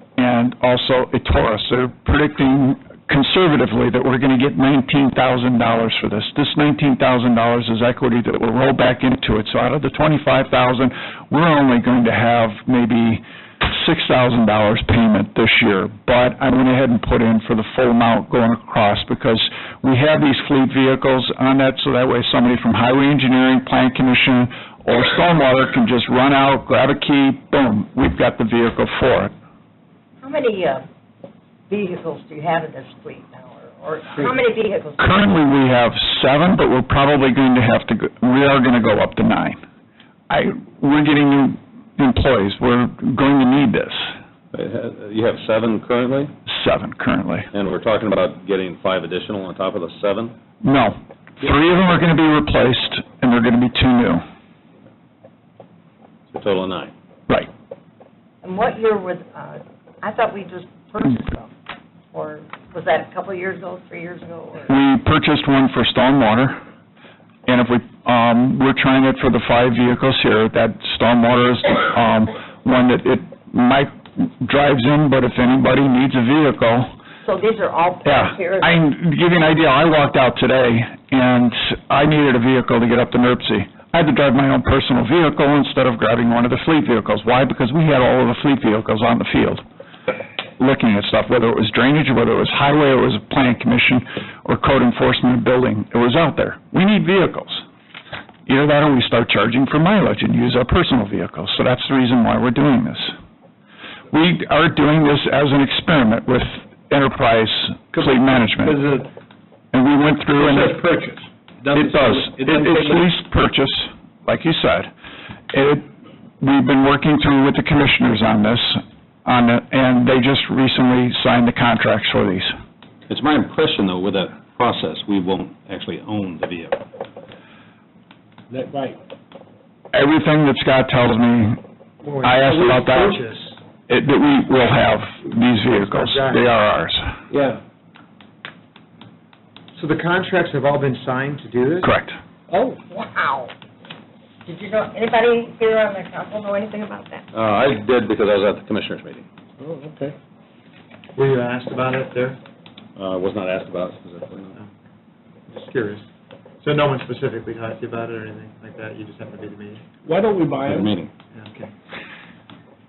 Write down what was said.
and also a Taurus. They're predicting conservatively that we're going to get $19,000 for this. This $19,000 is equity that will roll back into it. So out of the 25,000, we're only going to have maybe $6,000 payment this year, but I went ahead and put in for the full amount going across because we have these fleet vehicles on that, so that way somebody from Highway Engineering, Plan Commission, or Stormwater can just run out, grab a key, boom, we've got the vehicle for it. How many uh, vehicles do you have in this fleet now, or or how many vehicles? Currently, we have seven, but we're probably going to have to, go- we are going to go up to nine. I, we're getting new employees, we're going to need this, You have seven currently, seven currently. and we're talking about getting five additional on top of the seven? No. Three of them are going to be replaced, and they're going to be two new. So total of nine. Right. And what year was, uh, I thought we just purchased them, or was that a couple of years ago, three years ago? or- We purchased one for stormwater, and if we, um, we're trying it for the five vehicles here, that stormwater is, um, one that it might drives in, but if anybody needs a vehicle, So these are all Yeah, parked here? I can give you an idea, I walked out today, and I needed a vehicle to get up to NERC. I had to drive my own personal vehicle instead of grabbing one of the fleet vehicles. Why? Because we had all of the fleet vehicles on the field, looking at stuff, whether it was drainage, whether it was highway, or it was a plan commission, or code enforcement building, it was out there. We need vehicles. Either that, or we start charging for mileage and use our personal vehicles, so that's the reason why we're doing this. We are doing this as an experiment with Enterprise Fleet Because Management, it and we went through and... says purchase. It does. It- doesn't It's say- lease purchase, like you said. It, we've been working through with the commissioners on this, on, it, and they just recently signed the contracts for these. It's my impression, though, with that process, we won't actually own the vehicle. That- Right. Everything that Scott tells me, I asked about that, it- that we will have these vehicles. They are ours. Yeah. So the contracts have all been signed to do this? Correct. Oh, Wow. Did you know, anybody here on the council know anything about that? Uh, I did because I was at the commissioners' meeting. oh, okay. Were you asked about it there? Uh, was not asked about it specifically. no. Just curious. So no one specifically talked to you about it or anything like that? You just happened to be at the meeting? Why don't we buy At the them? meeting. Yeah, okay.